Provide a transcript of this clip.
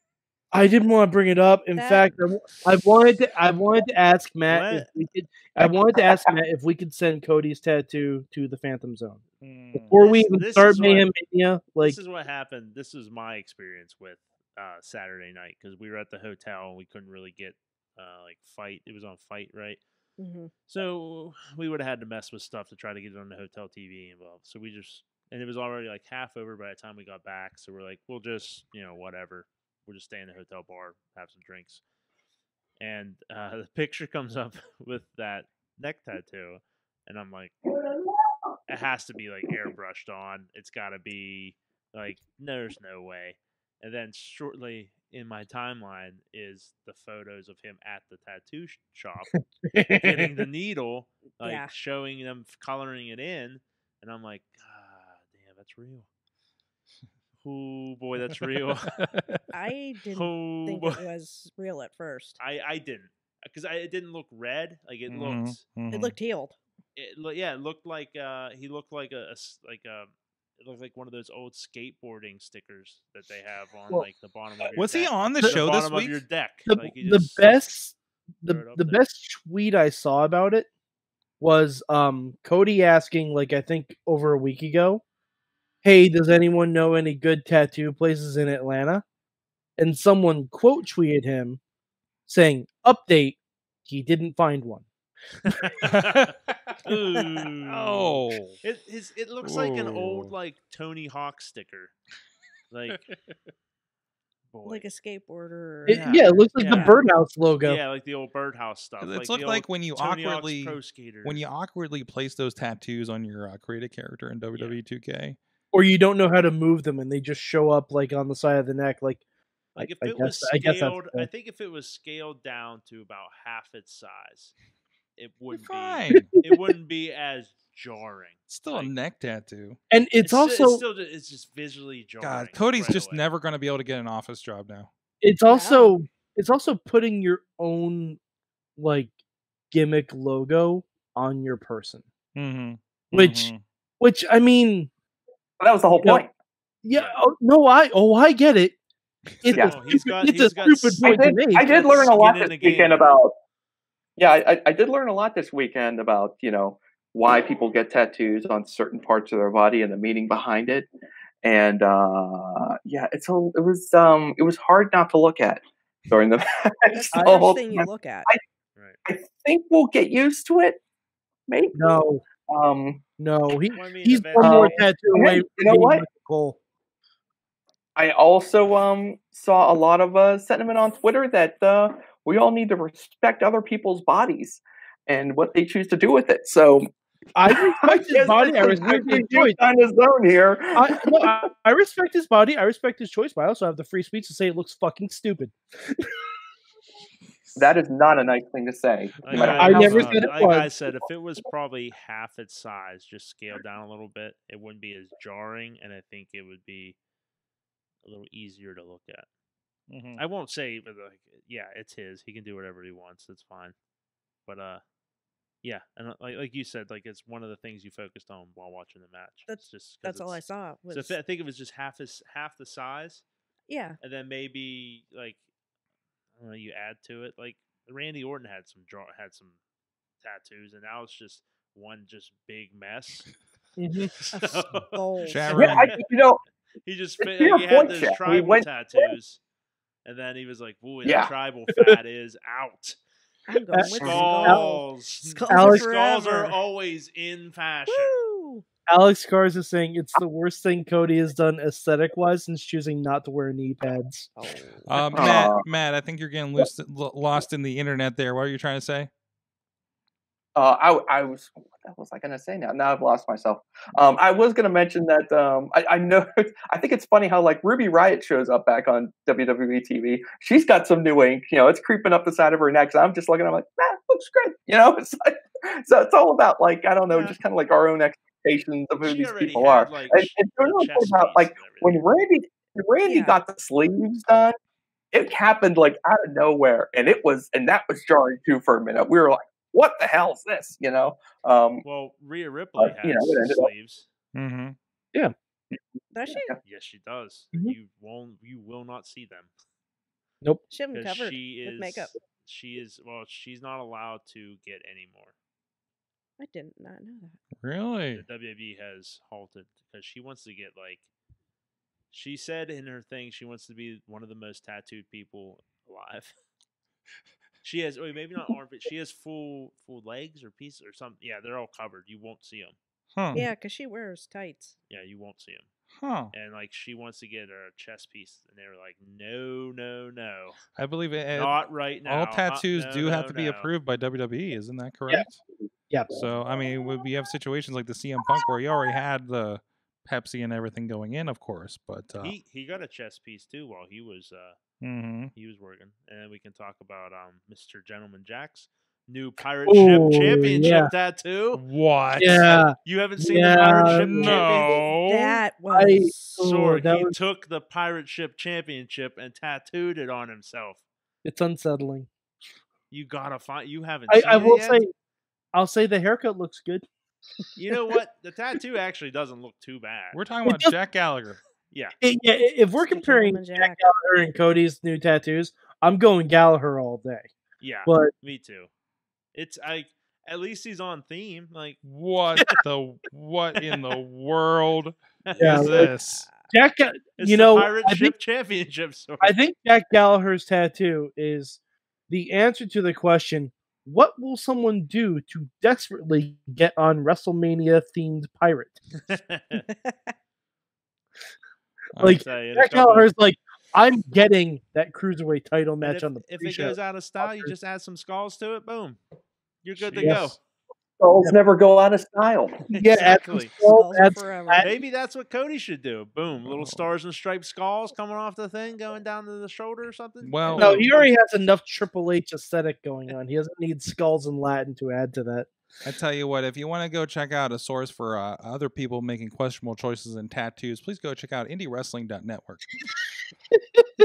I didn't want to bring it up. In That- fact, I wanted to I wanted to ask Matt if we could I wanted to ask Matt if we could send Cody's tattoo to the Phantom Zone mm, before we even start is what- Mayhem Mania. Like this is what happened. This is my experience with uh, Saturday night because we were at the hotel and we couldn't really get uh, like fight. It was on fight, right? Hmm So we would have had to mess with stuff to try to get it on the hotel TV involved. So we just and it was already like half over by the time we got back. So we're like, we'll just you know whatever. We'll just stay in the hotel bar, have some drinks, and uh, the picture comes up with that neck tattoo, and I'm like, it has to be like airbrushed on. It's got to be like, there's no way. And then shortly in my timeline is the photos of him at the tattoo shop getting the needle, like Yeah. showing them coloring it in, and I'm like, God damn, that's real. Oh boy, that's real. I didn't oh think boy. it was real at first. I I didn't because I it didn't look red. Like it Mhm, looked, It mhm. looked healed. it yeah, it looked like uh he looked like a like a. It looked like one of those old skateboarding stickers that they have on Well, like the bottom of your Was he on the the show this bottom week? of your deck. the, like he the best the, the there. best tweet I saw about it was um Cody asking like I think over a week ago, "Hey, does anyone know any good tattoo places in Atlanta?" And someone quote tweeted him saying, "Update: He didn't find one." Ooh. oh. It his it looks like an old like Tony Hawk sticker. Like boy. Like a skateboarder. It, Yeah. yeah. it looks like the birdhouse logo. yeah, like the old birdhouse stuff. It's like looked like when you Tony awkwardly pro skater. when you awkwardly place those tattoos on your uh, creative character in WWE 2K. Or you don't know how to move them, and they just show up like on the side of the neck. Like, like I- if I it guess- was I guess scaled, the- I think if it was scaled down to about half its size, it wouldn't Fine. be it wouldn't be as jarring. Still a neck tattoo. and it's, sti- also it's still it's just visually jarring. God, Cody's right just away. never going to be able to get an office job now. it's also it's also putting your own like gimmick logo on your person Mm-hmm. which which i mean That was the whole You know, point. yeah Yeah. oh, no i oh i get it it's Yeah. a Oh, he's stupid, got- it's a got stupid s- I point to did, I did learn a lot skin this weekend about. Yeah, I, I- I did learn a lot this weekend about you know why people get tattoos on certain parts of their body and the meaning behind it, and uh, yeah, it's a, it was um it was hard not to look at during the match. The the whole thing you look at. Right. I think we'll get used to it, maybe. no Um, no he, I mean, he's one more eventually- tattoo away you know what? Michael Cole. I also um saw a lot of uh, sentiment on Twitter that uh, we all need to respect other people's bodies and what they choose to do with it. So i respect his body i respect his choice on his own here. I, no, I, I respect his body i respect his choice but i also have the free speech to say it looks fucking stupid that is not a nice thing to say. no Like I how never um, said it like I said, if it was probably half its size, just scaled down a little bit, it wouldn't be as jarring, and I think it would be a little easier to look at. Mhm. I won't say, but like, yeah, it's his. He can do whatever he wants. It's fine. But uh, yeah, and uh, like like you said, like it's one of the things you focused on while watching the match. That's- It's just 'cause That's all I saw. Was, So if I think it was just half his half the size, yeah, and then maybe like I don't know, you add to it. Like Randy Orton had some draw had some tattoos, and now it's just one just big mess. So- goals. Sharon. Yeah, I, you know, he just It's fit, to your like, he had point, those Jack. We tribal went- tattoos, and then he was like, "Boy, Yeah. the tribal fat is out." I'm going with. Skulls, Skulls Alex- are skulls are always in fashion. Woo! alex garza saying it's the worst thing cody has done aesthetic wise since choosing not to wear knee pads Oh. Uh, Matt, Matt, I think you're getting loose, lost in the internet there. What are you trying to say? Uh, I, I was what the hell was I going to say now? Now I've lost myself. Um, I was going to mention that um, I, I know. I think it's funny how like Ruby Riott shows up back on WWE TV. She's got some new ink. You know, it's creeping up the side of her neck. So I'm just looking. I'm like, that looks great. You know, it's like, so it's all about like I don't know, Yeah. just kind of like our own expectations of who She these people had, are. like, and, and the doing one chest thing about like when. Randy when Randy Yeah. got the sleeves done, it happened like out of nowhere, and it was and that was jarring too for a minute. We were like, "What the hell is this?" You know. Um, Well, Rhea Ripley you has know, it ended up- sleeves. Mm-hmm. Does she? Yes, she does. Mhm. You won't. You will not see them nope She have them covered she with is. makeup. She is. Well, she's not allowed to get any more. I did not know that. Really? the WWE has halted because she wants to get like she said in her thing she wants to be one of the most tattooed people alive. she has wait, maybe not armpit. She has full full legs or pieces or something. Yeah, they're all covered. You won't see them. Huh. Yeah, because she wears tights. Yeah, you won't see them. Huh. And like she wants to get her chest piece, and they were like, no, no, no, I believe it. it- not right now. all tattoos no, do have no, to be approved by WWE. Isn't that correct? Yeah. So I mean, we, we have situations like the CM Punk where he already had the Pepsi and everything going in, of course, but uh, He he got a chest piece too while he was uh mhm. he was working, and then we can talk about um Mr. Gentleman Jack's new pirate ship Ooh, championship yeah. tattoo. what? Yeah. You haven't seen Yeah, the pirate ship no. championship? That I- was Ooh, Sorg, that he was- took the pirate ship championship and tattooed it on himself. It's unsettling. You gotta find. You haven't. I, seen I it will yet? say, I'll say the haircut looks good. You know what? The tattoo actually doesn't look too bad. We're talking about Jack Gallagher. Yeah. I- yeah, if we're comparing Jack Jack. Gallagher and Cody's new tattoos, I'm going Gallagher all day. Yeah. But Me too. It's I. At least he's on theme. Like What the what in the world Yeah, is like- this? Jack, it's you the know, pirate I ship think, championship. So I think Jack Gallagher's tattoo is the answer to the question: What will someone do to desperately get on WrestleMania themed pirate? Like, tell you, in Jack Gallagher's like, I'm getting that cruiserweight title match if, on the if it goes out of style, you just add some skulls to it. Boom, you're good to Yes. Skulls never go out of style. Yeah, Exactly. skulls, Skulls are forever. Maybe that's what Cody should do. Boom, Oh. little stars and striped skulls coming off the thing, going down to the shoulder or something. Well- No, he already has enough Triple H aesthetic going on. He doesn't need skulls and Latin to add to that. I tell you what, if you want to go check out a source for uh, other people making questionable choices in tattoos, please go check out IndyWrestling.network,